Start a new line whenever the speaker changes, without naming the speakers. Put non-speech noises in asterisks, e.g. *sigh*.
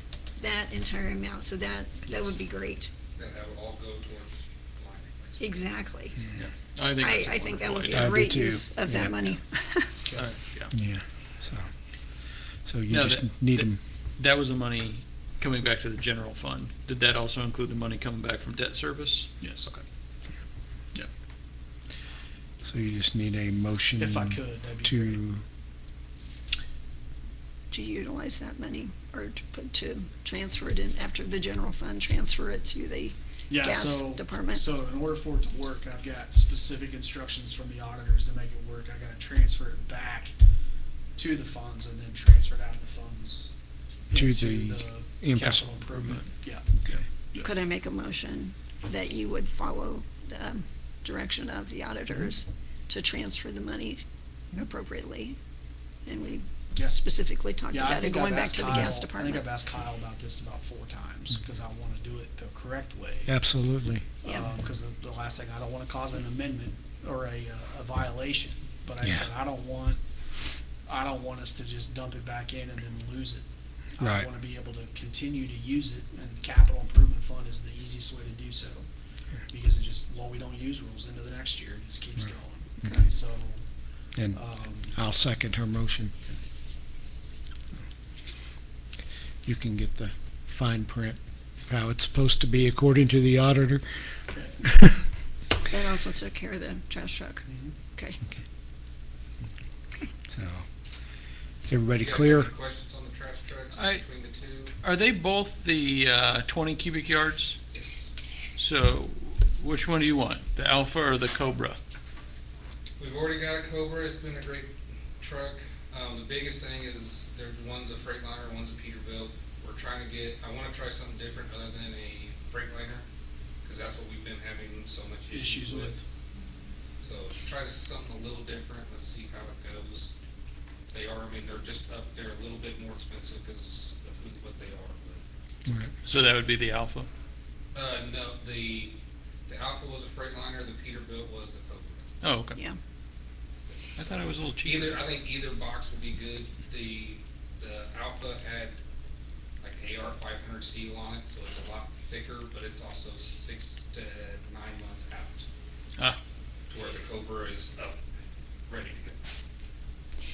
that entire amount, so that, that would be great.
that that would all go towards line replacement.
Exactly.
I think
I,
that's a
I think that would
wonderful
be
idea.
I
a
do
great
too.
use of
Yeah.
that
*laughs*
money.
Uh, yeah.
Yeah, so, so you
Now,
just
that-
need
that-
them,
That was the money coming back to the general fund. Did that also include the money coming back from debt service?
Yes.
Okay.
so you just need a motion.
If I could, that'd be great.
To,
To utilize that money or to put, to transfer it in after the general fund, transfer it to the
Yeah,
gas
so,
department.
so in order for it to work, I've got specific instructions from the auditors to make it work. I gotta transfer it back to the funds and then transfer it out of the funds.
To
into
the
the
infra-
Capital improvement, yeah.
Could I make a motion that you would follow the direction of the auditors
Mm-hmm.
to transfer the money appropriately? And we
Yes.
specifically talked
Yeah, I
about it
think
going
I've
back
asked
to the
Kyle-
gas
I think
department.
I've asked Kyle about this about four times, cause I wanna do it the correct way.
absolutely.
Yeah.
because Um, the, the last thing I don't want to cause an amendment or a, uh, a violation. But I
Yeah.
said I don't want I don't want us to just dump it back in and then lose it. I
Right.
want to be able to continue to use it, and the capital improvement fund is the easiest way to do so because it just well we don't use rules into the next year, it just keeps
Right.
going. And so
And
um,
I'll second her motion. You can get the fine print, of how it's supposed to be according to the auditor.
That also took care of the trash truck.
Mhm.
Okay,
*laughs* So, is everybody
You guys
clear?
have any Questions on the trash trucks
I-
between the two?
Are they both the uh, 20 cubic yards? So which one do you want? The Alpha or the Cobra?
We've already got a Cobra, it's been a great truck. Um, the biggest thing is there, one's a Freightliner, one's a Peterbilt. We're trying to get, I wanna try something different other than a Freightliner, cause that's what we've been having so much
issues
issues with.
with
So try something a little different, let's see how it goes. They are, I mean, they're just up there a little bit more expensive because of who, what they are, but.
Right.
So that would be the Alpha.
Uh, no, the, the Alpha was a Freightliner, the Peterbilt was the Cobra.
Oh, okay.
yeah.
I thought it was a little cheaper.
Either, I think either box would be good. The, the Alpha had like AR five hundred steel on it, so it's a lot thicker, but it's also six to nine months out.
Ah.
To where the Cobra is up, ready to go.